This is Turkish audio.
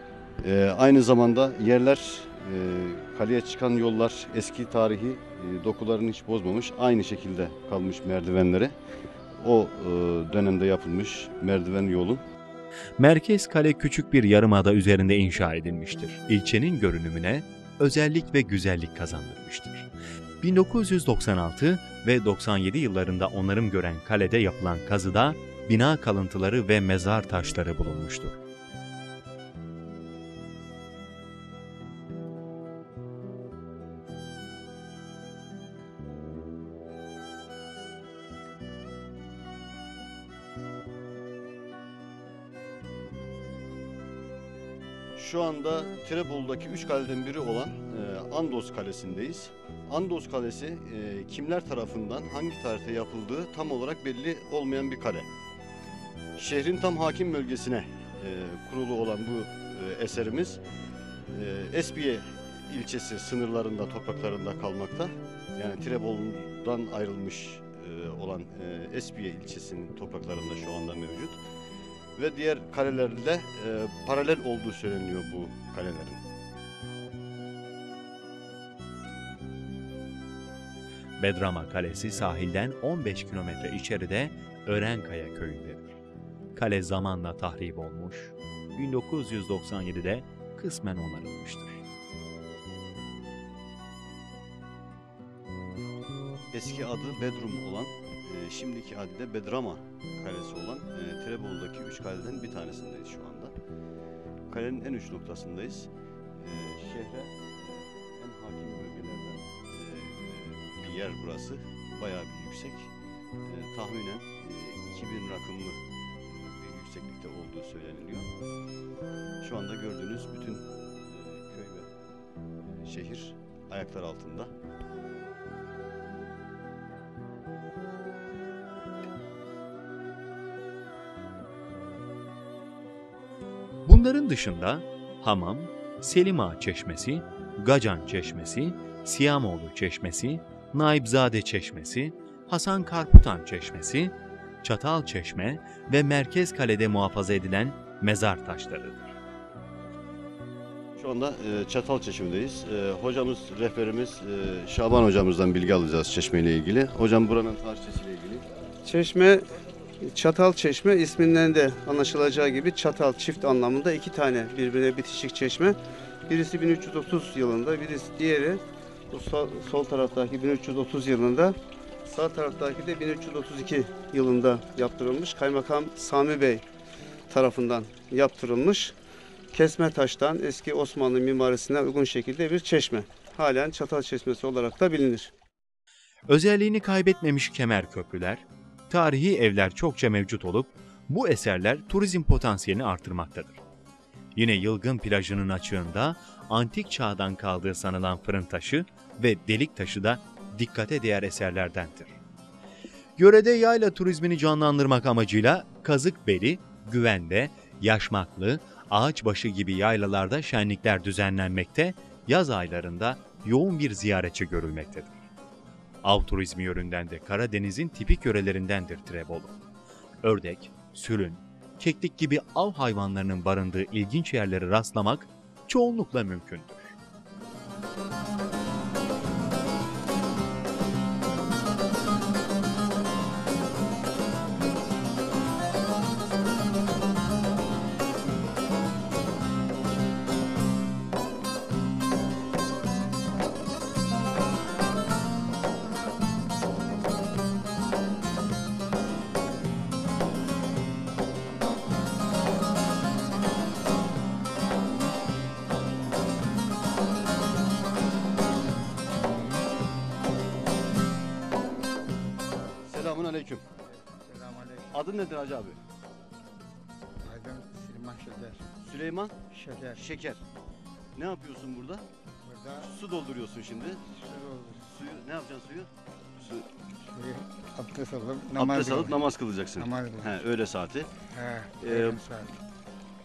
Ee, aynı zamanda yerler, e, kaleye çıkan yollar eski tarihi e, dokularını hiç bozmamış. Aynı şekilde kalmış merdivenleri. O e, dönemde yapılmış merdiven yolun. Merkez kale küçük bir yarımada üzerinde inşa edilmiştir. İlçenin görünümüne özellik ve güzellik kazandırmıştır. 1996 ve 97 yıllarında onarım gören kalede yapılan kazıda bina kalıntıları ve mezar taşları bulunmuştur. Şu anda Tirebolu'daki üç kaleden biri olan e, Andos Kalesi'ndeyiz. Andos Kalesi e, kimler tarafından hangi tarihte yapıldığı tam olarak belli olmayan bir kale. Şehrin tam hakim bölgesine e, kurulu olan bu e, eserimiz e, Espiye ilçesi sınırlarında, topraklarında kalmakta. Yani Tirebolu'dan ayrılmış e, olan e, Espiye ilçesinin topraklarında şu anda mevcut ve diğer kalelerle e, paralel olduğu söyleniyor bu kalelerin. Bedrama Kalesi sahilden 15 kilometre içeride Örenkaya köyündedir. Kale zamanla tahrip olmuş, 1997'de kısmen onarılmıştır. Eski adı Bedrum olan, e, şimdiki adı da Bedrama Kalesi olan e, Tirebolu'daki üç kaleden bir tanesindeyiz şu anda. Kalenin en uç noktasındayız. E, şehre e, en hakim bölgelerden e, bir yer burası. Bayağı bir yüksek. E, tahminen e, 2000 rakımlı bir yükseklikte olduğu söyleniliyor. Şu anda gördüğünüz bütün e, köy ve e, şehir ayaklar altında. Bunların dışında Hamam, Selim Ağa Çeşmesi, Gacan Çeşmesi, Siyamoğlu Çeşmesi, Naibzade Çeşmesi, Hasan Karputan Çeşmesi, Çatal Çeşme ve Merkez Kale'de muhafaza edilen mezar taşlarıdır. Şu anda e, Çatalçeşme'deyiz. E, hocamız, rehberimiz e, Şaban hocamızdan bilgi alacağız Çeşme ile ilgili. Hocam buranın tarihçesiyle ilgili. Çeşme, Çatal Çeşme isminden de anlaşılacağı gibi çatal çift anlamında iki tane birbirine bitişik çeşme. Birisi 1330 yılında, birisi diğeri bu sol, sol taraftaki 1330 yılında, sağ taraftaki de 1332 yılında yaptırılmış. Kaymakam Sami Bey tarafından yaptırılmış. Kesme taştan eski Osmanlı mimarisine uygun şekilde bir çeşme. Halen Çatal Çeşmesi olarak da bilinir. Özelliğini kaybetmemiş kemer köprüler, tarihi evler çokça mevcut olup bu eserler turizm potansiyelini artırmaktadır. Yine Yılgın plajının açığında antik çağdan kaldığı sanılan fırın taşı ve delik taşı da dikkate değer eserlerdendir. Yörede yayla turizmini canlandırmak amacıyla Kazıkbeli, Güvende, Yaşmaklı, Ağaçbaşı gibi yaylalarda şenlikler düzenlenmekte, yaz aylarında yoğun bir ziyaretçi görülmektedir. Av turizmi yönünden de Karadeniz'in tipik yörelerindendir Tirebolu. Ördek, sürün, keklik gibi av hayvanlarının barındığı ilginç yerlere rastlamak çoğunlukla mümkündür. Adın nedir Hacı abi? Aydın Süleyman Şeker. Süleyman Şeker. Şeker. Ne yapıyorsun burada? Burada Su dolduruyorsun şimdi. olur. Suyu ne yapacaksın suyu? Su, Suyu abdest alıp namaz abdest alıp namaz kılacaksın. Namaz. He, öğle saati. He. Ee, yarım saat.